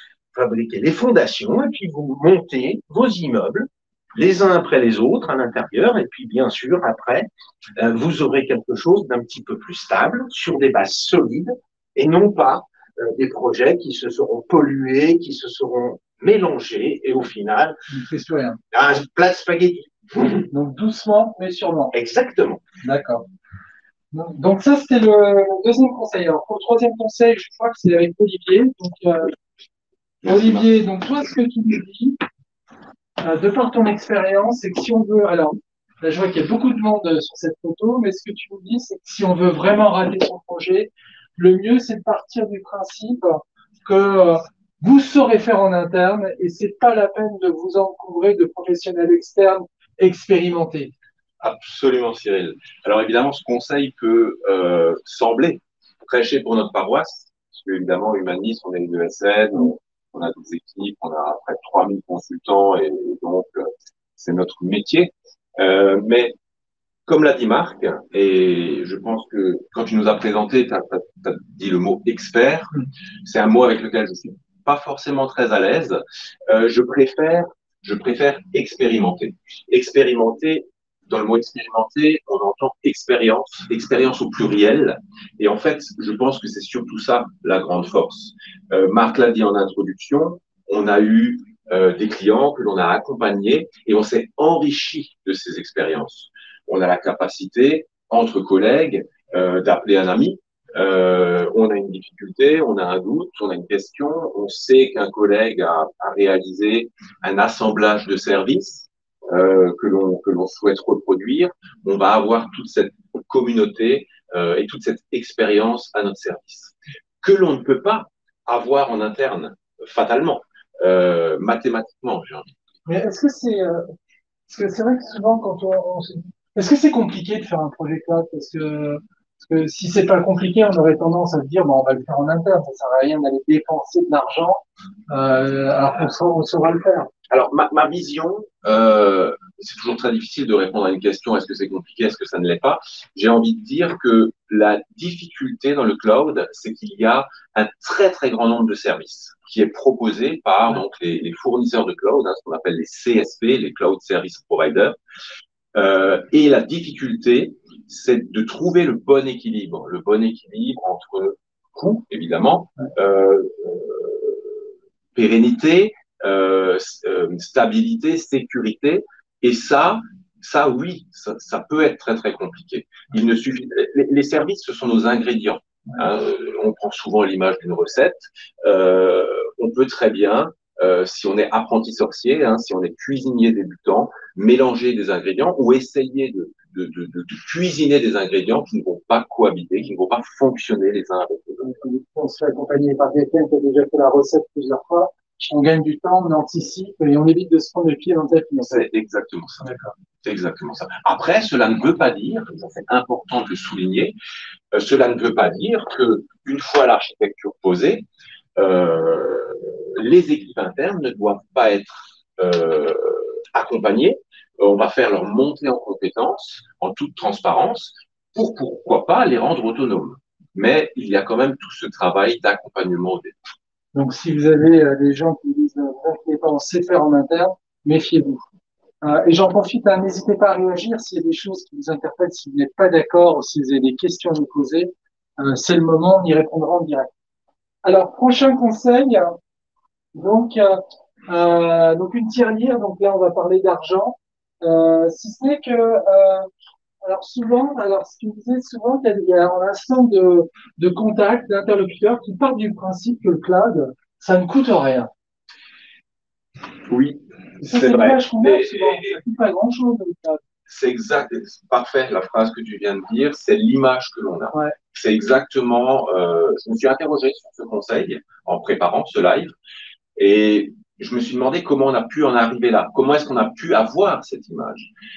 fabriquait les fondations, et puis vous montez vos immeubles les uns après les autres à l'intérieur, et puis bien sûr, après, euh, vous aurez quelque chose d'un petit peu plus stable, sur des bases solides, et non pas euh, des projets qui se seront pollués, qui se seront mélangés, et au final, un plat de spaghetti. Donc doucement, mais sûrement. Exactement. D'accord. Donc ça, c'était le deuxième conseil. Alors pour le troisième conseil, je crois que c'est avec Olivier. Donc, euh, Olivier, donc toi, ce que tu nous dis, euh, de par ton expérience, c'est que si on veut, alors là, je vois qu'il y a beaucoup de monde sur cette photo, mais ce que tu nous dis, c'est que si on veut vraiment rater son projet, le mieux, c'est de partir du principe que euh, vous saurez faire en interne et c'est pas la peine de vous encouvrer de professionnels externes expérimentés. Absolument, Cyril. Alors évidemment, ce conseil peut euh, sembler prêcher pour notre paroisse, parce qu'évidemment, Humanis, on est une ESN, on, on a des équipes, on a près de 3000 consultants, et, donc euh, c'est notre métier. Euh, mais comme l'a dit Marc, et je pense que quand tu nous as présenté, tu as, dit le mot expert, c'est un mot avec lequel je suis pas forcément très à l'aise. Euh, je préfère je préfère expérimenter. Expérimenter dans le mot expérimenter, on entend expérience, expérience au pluriel. Et en fait, je pense que c'est surtout ça la grande force. Euh, Marc l'a dit en introduction, on a eu euh, des clients que l'on a accompagnés et on s'est enrichi de ces expériences. On a la capacité, entre collègues, euh, d'appeler un ami. Euh, on a une difficulté, on a un doute, on a une question, on sait qu'un collègue a, a réalisé un assemblage de services euh, que l'on souhaite reproduire, on va avoir toute cette communauté euh, et toute cette expérience à notre service que l'on ne peut pas avoir en interne fatalement, euh, mathématiquement, j'ai envie. Mais est-ce que c'est parce c'est vrai que souvent quand on, est-ce que c'est compliqué de faire un projet cloud? Parce que parce que si c'est pas compliqué, on aurait tendance à se dire, bon, on va le faire en interne, ça sert à rien d'aller dépenser de l'argent, alors qu'on saura, on saura le faire. Alors, ma, ma vision, euh, c'est toujours très difficile de répondre à une question, est-ce que c'est compliqué, est-ce que ça ne l'est pas? J'ai envie de dire que la difficulté dans le cloud, c'est qu'il y a un très, très grand nombre de services qui est proposé par donc, les, les fournisseurs de cloud, hein, ce qu'on appelle les CSP, les Cloud Service Providers. Euh, et la difficulté, c'est de trouver le bon équilibre, le bon équilibre entre coût, évidemment, euh, pérennité, euh, euh, stabilité, sécurité, et ça, ça oui, ça, ça, peut être très très compliqué. Il ne suffit, les, les services, ce sont nos ingrédients. Hein, on prend souvent l'image d'une recette. Euh, on peut très bien euh, si on est apprenti sorcier, hein, si on est cuisinier débutant, mélanger des ingrédients ou essayer de, de, de, de, cuisiner des ingrédients qui ne vont pas cohabiter, qui ne vont pas fonctionner les uns avec les autres. On se fait accompagner par quelqu'un qui a déjà fait la recette plusieurs fois. On gagne du temps, on anticipe et on évite de se prendre le pied dans le tapis. C'est exactement ça. C'est exactement ça. Après, cela ne veut pas dire, c'est important de le souligner, euh, cela ne veut pas dire que une fois l'architecture posée, euh, les équipes internes ne doivent pas être euh, accompagnées. On va faire leur montée en compétences en toute transparence pour pourquoi pas les rendre autonomes. Mais il y a quand même tout ce travail d'accompagnement au départ. Donc, si vous avez euh, des gens qui disent, vous inquiétez pas, on sait faire en interne, méfiez-vous. Euh, et j'en profite, hein, n'hésitez pas à réagir s'il y a des choses qui vous interpellent, si vous n'êtes pas d'accord, si vous avez des questions à nous poser, euh, c'est le moment, on y répondra en direct. Alors, prochain conseil, donc, euh, euh donc une tirelire, donc là on va parler d'argent, euh, si ce n'est que alors souvent, alors ce qui me disait souvent qu'il y a un ensemble de, de contacts, d'interlocuteurs qui partent du principe que le cloud, ça ne coûte rien. Oui, c'est vrai. pas grand chose. C'est exact, parfait la phrase que tu viens de dire, c'est l'image que l'on a. C'est exactement, euh, je me suis interrogé sur ce conseil en préparant ce live et je me suis demandé comment on a pu en arriver là, comment est-ce qu'on a pu avoir cette image?